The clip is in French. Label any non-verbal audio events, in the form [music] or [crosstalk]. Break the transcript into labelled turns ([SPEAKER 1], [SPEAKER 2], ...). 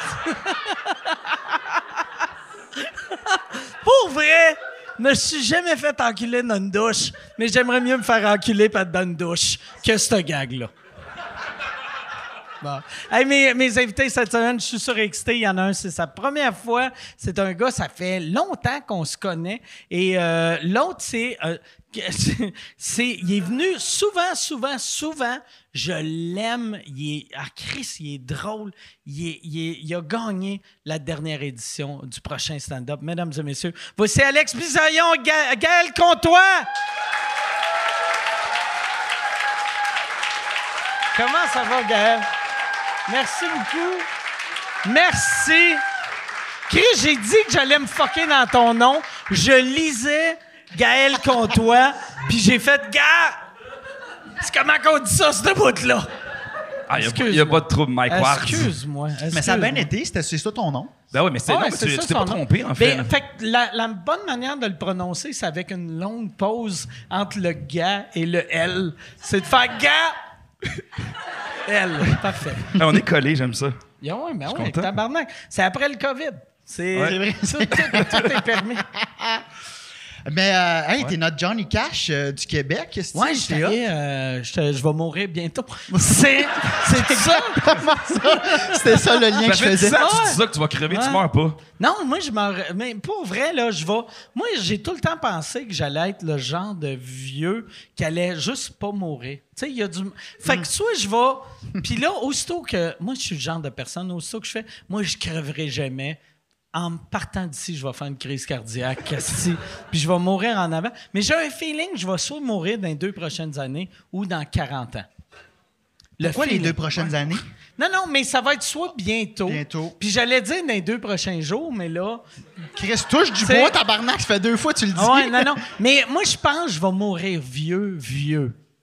[SPEAKER 1] [laughs] Pour vrai, je me suis jamais fait enculer dans une douche, mais j'aimerais mieux me faire enculer par dans une douche que ce gag-là. Bon. Hey, mes, mes invités cette semaine, je suis surexcité. Il y en a un, c'est sa première fois. C'est un gars, ça fait longtemps qu'on se connaît. Et euh, l'autre, c'est, euh, [laughs] c'est. Il est venu souvent, souvent, souvent. Je l'aime. Il est. Ah, Chris, il est drôle. Il, est- il est- il a gagné la dernière édition du prochain stand-up. Mesdames et messieurs, voici Alex Bisaillon, Ga- Gaël Comtois. Comment ça va, Gaël? Merci beaucoup. Merci. Chris, j'ai dit que j'allais me fucker dans ton nom. Je lisais Gaël Comtois, [laughs] puis j'ai fait Gars! C'est comment qu'on dit ça, ce bout-là?
[SPEAKER 2] Ah, il n'y a,
[SPEAKER 1] Excuse-moi.
[SPEAKER 2] pas de trouble,
[SPEAKER 1] Euh,
[SPEAKER 2] Mike Ward.
[SPEAKER 1] Excuse-moi.
[SPEAKER 3] Mais ça a bien
[SPEAKER 1] excuse-moi.
[SPEAKER 3] été, c'était- c'est ça ton nom.
[SPEAKER 2] Ben oui, mais c'est
[SPEAKER 1] Ouais,
[SPEAKER 2] non, mais
[SPEAKER 1] c'est
[SPEAKER 2] tu
[SPEAKER 1] ça
[SPEAKER 2] tu t'es
[SPEAKER 1] son
[SPEAKER 2] pas
[SPEAKER 1] nom.
[SPEAKER 2] trompé, en fait.
[SPEAKER 1] Ben,
[SPEAKER 2] [laughs]
[SPEAKER 1] fait que la, la bonne manière de le prononcer, c'est avec une longue pause entre le gars et le L. C'est de faire gars! [laughs] L. Parfait.
[SPEAKER 2] Ah, on est collés,
[SPEAKER 1] [laughs]
[SPEAKER 2] j'aime ça.
[SPEAKER 1] Ils ont, mais Ah ouais, ben
[SPEAKER 2] content.
[SPEAKER 1] tabarnak. C'est après le COVID. C'est
[SPEAKER 2] Ouais.
[SPEAKER 1] c'est vrai.
[SPEAKER 2] [laughs]
[SPEAKER 1] Tout, tout- tout est permis.
[SPEAKER 3] [laughs] Mais, euh, hey, t'es notre Johnny Cash euh, du Québec. qu'est-ce que tu-
[SPEAKER 1] Ça y est, euh, je, te- je vais mourir
[SPEAKER 3] [laughs]
[SPEAKER 1] bientôt. C'est c'est ça.
[SPEAKER 3] C'était ça le lien
[SPEAKER 2] Ça
[SPEAKER 3] que je
[SPEAKER 2] fait 10
[SPEAKER 3] faisais.
[SPEAKER 2] ans que tu
[SPEAKER 1] Ouais.
[SPEAKER 2] dis ça que tu vas crever,
[SPEAKER 1] Ouais.
[SPEAKER 2] tu meurs pas.
[SPEAKER 1] Non, moi, je m'en. re- Mais pour vrai, là, je vais. Moi, j'ai tout le temps pensé que j'allais être le genre de vieux qui allait juste pas mourir. Tu sais, il y a du. Fait
[SPEAKER 3] Hmm.
[SPEAKER 1] que soit je vais. Puis là, aussitôt que. Moi, je suis le genre de personne, aussitôt que je fais. Moi, je creverai jamais. En me partant d'ici, je vais faire une crise cardiaque, [laughs] esti. puis je vais mourir en avant. Mais j'ai un feeling que je vais soit mourir dans les deux prochaines années ou dans 40 ans. Le
[SPEAKER 3] Pourquoi les
[SPEAKER 1] feeling.
[SPEAKER 3] deux prochaines années?
[SPEAKER 1] Non, non, mais ça va être soit bientôt.
[SPEAKER 3] Bientôt.
[SPEAKER 1] Puis j'allais dire dans les deux prochains jours, mais là,
[SPEAKER 3] Chris, touche du
[SPEAKER 1] C'est-
[SPEAKER 3] bois, tabarnak, ça fait deux fois que tu le dis.
[SPEAKER 1] Ah
[SPEAKER 4] [laughs]
[SPEAKER 1] ouais, non, non. Mais moi, je pense que je vais mourir vieux, vieux.